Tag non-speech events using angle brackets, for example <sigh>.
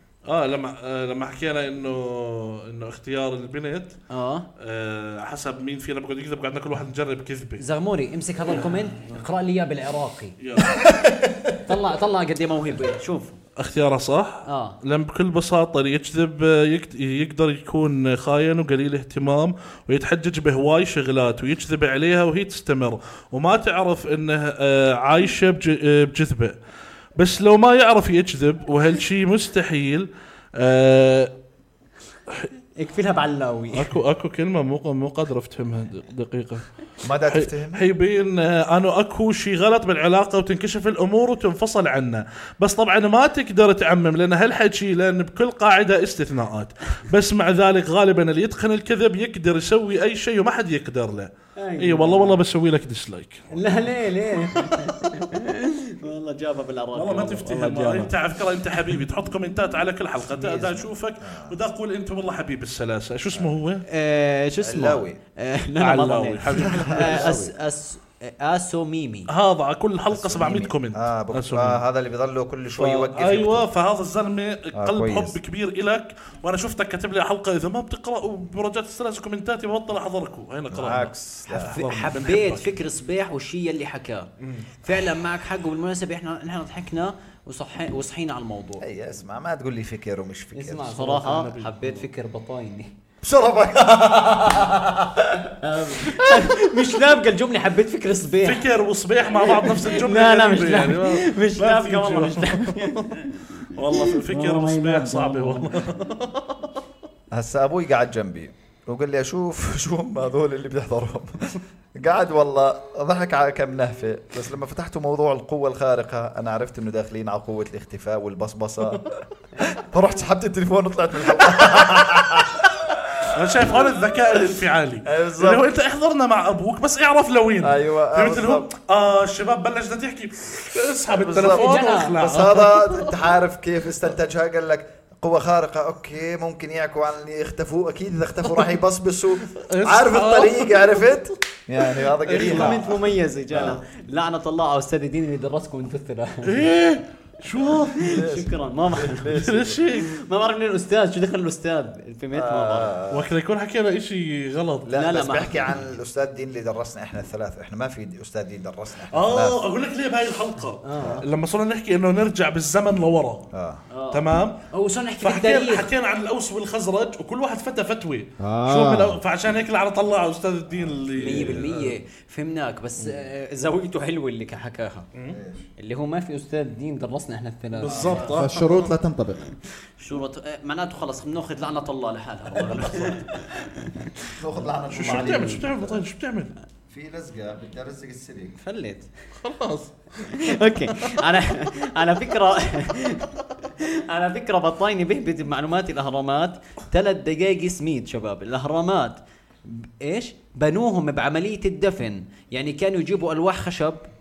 اه لما آه لما حكينا انه انه اختيار البنت اه آه حسب مين فينا بقعد يكذب قعدنا كل واحد نجرب كذبه زغموري امسك هذا الكومنت اقرا لي اياه بالعراقي يلا. طلع طلع قد ايه موهبه شوف اختياره صح آه. لما بكل بساطه اللي يكذب آه، يكت- يقدر يكون خاين وقليل اهتمام ويتحجج بهواي شغلات ويكذب عليها وهي تستمر وما تعرف انه آه، عايشه بج- آه، بجذبه بس لو ما يعرف يكذب وهالشي مستحيل آه، اكفي لها بعلاوي اكو اكو كلمه مو مو قادر افتهمها د- دقيقه ماذا حي- تفتهم؟ حيبين آه، انه اكو شيء غلط بالعلاقه وتنكشف الامور وتنفصل عنا بس طبعا ما تقدر تعمم لان هالحكي لان بكل قاعده استثناءات بس مع ذلك غالبا اللي يتقن الكذب يقدر يسوي اي شيء وما حد يقدر له <laughs> أيوة. اي والله والله بسوي لك ديسلايك لا ليه <laughs> ليه والله جابها بالعراقي والله ما تفتهم والله انت جابها. على فكره انت حبيبي تحط كومنتات على كل <laughs> حلقه دا دا اشوفك ودا اقول انت والله حبيب السلاسه شو اسمه هو؟ آه، شو اسمه؟ علاوي. آه، لا، لا، ما علاوي، ظنيت. حبيبي. آه، أس أس اسو ميمي هذا على كل حلقه 700 كومنت اه, بك... أسوأ. آه هذا اللي بيضله كل شوي يوقف ايوه يكتب. فهذا الزلمه آه، قلب كويس. حب كبير الك وانا شفتك كاتب لي حلقه اذا ما بتقرا ومراجعه السلاسل كومنتاتي ببطل احضركم هنا قرانا بالعكس آه، لا. ف- حبيت فكر صبيح والشيء اللي حكاه فعلا معك حق وبالمناسبة احنا نحن ضحكنا وصحي وصحينا على الموضوع اي إيه، اسمع ما تقول لي فكر ومش فكر اسمع صراحة حبيت فكر بطايني بشرفك آه. <laughs> مش لابقة الجملة حبيت فكر صبيح فكر وصبيح مع بعض نفس الجمله <laughs> لا، لا، غريبة مش يعني. لا. ما- مش ما لابقة تيجي والله، مش <laughs> والله فكر وصبيح صعبه والله هسا ابوي قاعد جنبي وقال لي اشوف <laughs> شو هم هذول اللي بيحضرهم <laughs> قاعد والله ضحك على كم نهفه بس لما فتحت موضوع القوه الخارقه انا عرفت انه داخلين على قوه الاختفاء والبصبصه <laughs> فرحت سحبت التليفون وطلعت من الحلقه انا شايف هون الذكاء <laughs> الانفعالي أي اللي بالظبط. هو انت احضرنا مع ابوك بس اعرف لوين أيوة، آه، فهمت اللي هو بالظبط. اه الشباب بلشنا تحكي اسحب بالظبط. التلفون جنى. بس واخلع هذا انت عارف كيف استنتجها قال لك قوة خارقة اوكي ممكن يحكوا عن اللي اختفوا اكيد اذا اختفوا راح يبصبصوا عارف الطريق عرفت؟ يعني هذا قريب كومنت مميز يا جماعة لعنة الله على أستاذ الدين اللي درسكم انتوا الثلاثة ايه شو <laughs> هذا؟ شكرا ما <laughs> بعرف ليش هيك؟ ما بعرف مين الأستاذ شو دخل الأستاذ فهمت ما بعرف وقت يكون حكينا اشي غلط لا, لا، لا, لا، بس ما- بحكي عن الاستاذ دين اللي درسنا احنا الثلاثة احنا ما في استاذ دين درسنا احنا اه الثلاثة. اقول لك ليه بهاي الحلقه آه. لما صرنا نحكي انه نرجع بالزمن لورا اه آه. تمام أو صرنا نحكي فحكينا بالتاريخ حكينا عن الاوس والخزرج وكل واحد فتى فتوى آه. شو بالأو... فعشان هيك لعنه طلع استاذ الدين اللي 100% آه، فهمناك بس آه، زاويته حلوه اللي حكاها اللي هو ما في استاذ دين درسنا نصنا احنا الثلاثه بالضبط آه. فالشروط لا تنطبق شو بط... إيه، معناته خلص بناخذ لعنه الله <laughs> لحالها ناخذ لعنه شو شو بتعمل شو بتعمل بطل شو بتعمل في لزقه بدي الزق السلك فلت خلص اوكي على على فكره على فكره بطايني بهبد بمعلومات الاهرامات ثلاث دقائق سميد شباب الاهرامات ب- ايش بنوهم بعمليه الدفن يعني كانوا يجيبوا الواح خشب